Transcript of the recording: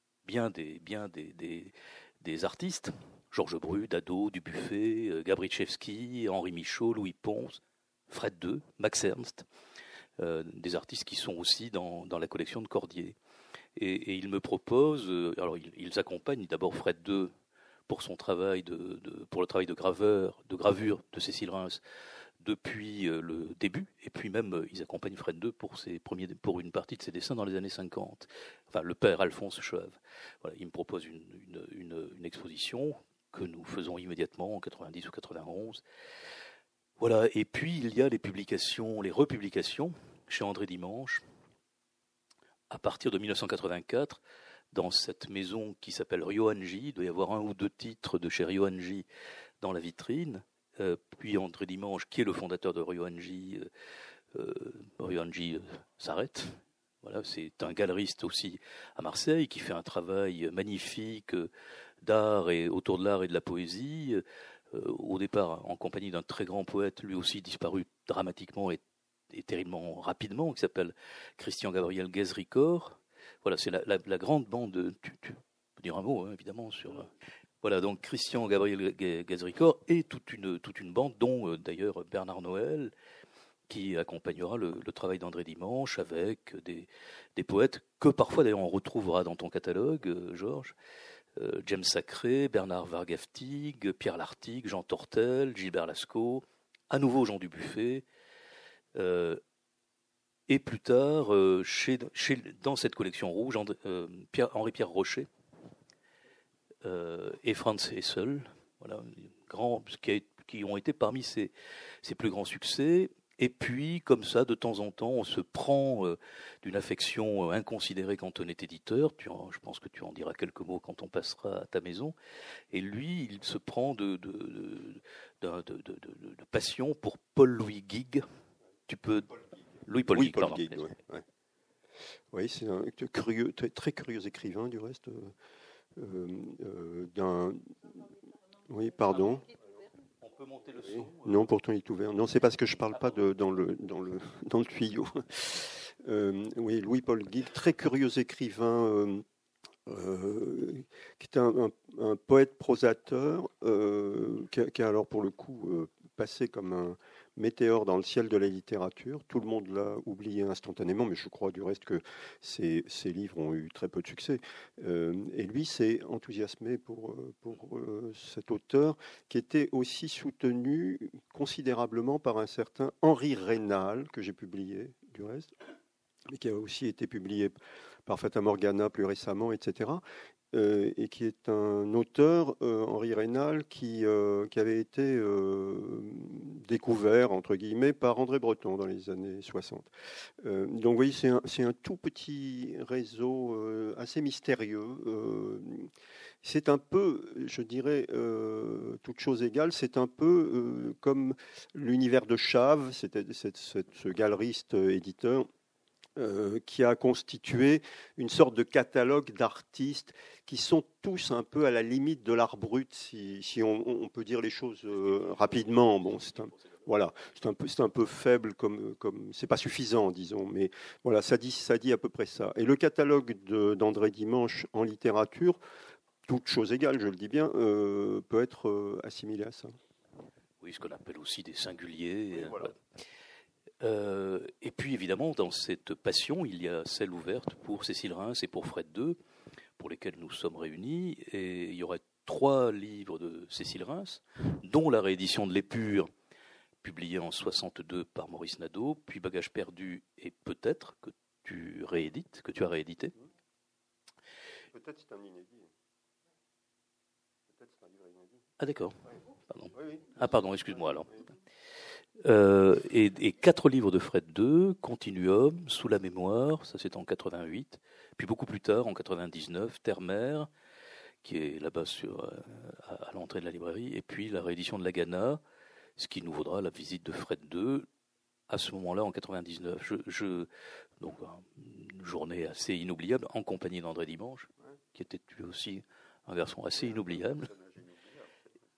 bien des, bien des, des, artistes. Georges Bru, Dado, Dubuffet, euh, Gabrichevski, Henri Michaud, Louis Pons, Fred II, Max Ernst. Euh, des artistes qui sont aussi dans, la collection de Cordier. Et, ils me proposent, alors ils, accompagnent d'abord Fred II pour son travail de, pour le travail de graveur, de gravure de Cécile Reims depuis le début, et puis même ils accompagnent Fred II pour ses premiers, pour une partie de ses dessins dans les années 50. Enfin, le père Alphonse Chauve. Il me propose une, une exposition que nous faisons immédiatement en 90 ou 91. Voilà, et puis il y a les publications, les republications chez André Dimanche, à partir de 1984, dans cette maison qui s'appelle Ryoanji. Il doit y avoir un ou deux titres de chez Ryoanji dans la vitrine. Euh, puis André Dimanche, qui est le fondateur de Ryoanji, euh, euh, s'arrête. Voilà, c'est un galeriste aussi à Marseille qui fait un travail magnifique d'art et autour de l'art et de la poésie. Euh, au départ, en compagnie d'un très grand poète, lui aussi disparu dramatiquement et, terriblement rapidement, qui s'appelle Christian Gabriel Gezricor. Voilà, c'est la, grande bande. Tu, peux dire un mot, hein, évidemment, sur. Euh, voilà, donc Christian Gabriel Gezricor et toute une, toute une bande, dont euh, d'ailleurs Bernard Noël, qui accompagnera le, travail d'André Dimanche avec des, des, poètes que parfois d'ailleurs on retrouvera dans ton catalogue, Georges. Euh, James Sacré, Bernard Vargaftig, Pierre Lartigue, Jean Tortel, Gilbert Lascaux, à nouveau Jean Dubuffet, euh, et plus tard, euh, dans cette collection rouge, Henri-Pierre Rocher et Franz Hessel, voilà, grands, qui, qui, ont été parmi ses plus grands succès. Et puis, comme ça, de temps en temps, on se prend euh, d'une affection euh, inconsidérée quand on est éditeur. Tu je pense que tu en diras quelques mots quand on passera à ta maison. Et lui, il se prend de, de, passion pour Paul-Louis Guigues. Tu peux. Louis-Paul oui, Guigues, oui, c'est un curieux, très, curieux écrivain, du reste. Euh, d'un. Oui, pardon monter le son Non, pourtant il est ouvert. Non, c'est parce que je parle pas de, dans, le, dans, le, dans le tuyau. Euh, oui, Louis-Paul Guigues, très curieux écrivain, euh, euh, qui est un, poète prosateur, qui qui, a, alors pour le coup passé comme un, météore dans le ciel de la littérature. Tout le monde l'a oublié instantanément, mais je crois du reste que ces, livres ont eu très peu de succès. Euh, et lui s'est enthousiasmé pour, pour euh, cet auteur qui était aussi soutenu considérablement par un certain Henri Rénal, que j'ai publié du reste, mais qui a aussi été publié par Fata Morgana plus récemment, etc. Euh, et qui est un auteur, euh, Henri Rénal, qui, euh, qui avait été découvert, entre guillemets, par André Breton dans les années 60. donc vous voyez, c'est un, un, tout petit réseau assez mystérieux. c'est un peu, je dirais, toute chose égale, c'est un peu comme l'univers de Chave, c'était ce galeriste éditeur euh, qui a constitué une sorte de catalogue d'artistes qui sont tous un peu à la limite de l'art brut, si, si on, peut dire les choses euh, rapidement. Bon, c'est un, voilà, c'est un peu, c'est un peu faible comme, comme, c'est pas suffisant, disons, mais voilà, ça dit, ça dit à peu près ça. Et le catalogue d'André Dimanche en littérature, toute chose égale, je le dis bien, euh, peut être assimilé à ça. Oui, ce qu'on appelle aussi des singuliers. voilà. Euh, et puis évidemment, dans cette passion, il y a celle ouverte pour Cécile Reims et pour Fred II, pour lesquels nous sommes réunis. Et il y aurait trois livres de Cécile Reims, dont la réédition de l'Épure, publiée en 62 par Maurice Nadeau, puis Bagage perdu et peut-être que tu réédites, que tu as réédité. Peut-être c'est un inédit. Peut-être c'est un livre inédit. Ah d'accord. Pardon. Ah pardon, excuse-moi alors. Euh, et, quatre livres de Fred II, Continuum, Sous la mémoire, ça c'est en 88, puis beaucoup plus tard, en 99, Terre-Mère, qui est là-bas euh, à, l'entrée de la librairie, et puis la réédition de La Gana, ce qui nous vaudra la visite de Fred II à ce moment-là, en 99. Je, je, donc, une journée assez inoubliable, en compagnie d'André Dimanche, qui était lui aussi un garçon assez inoubliable.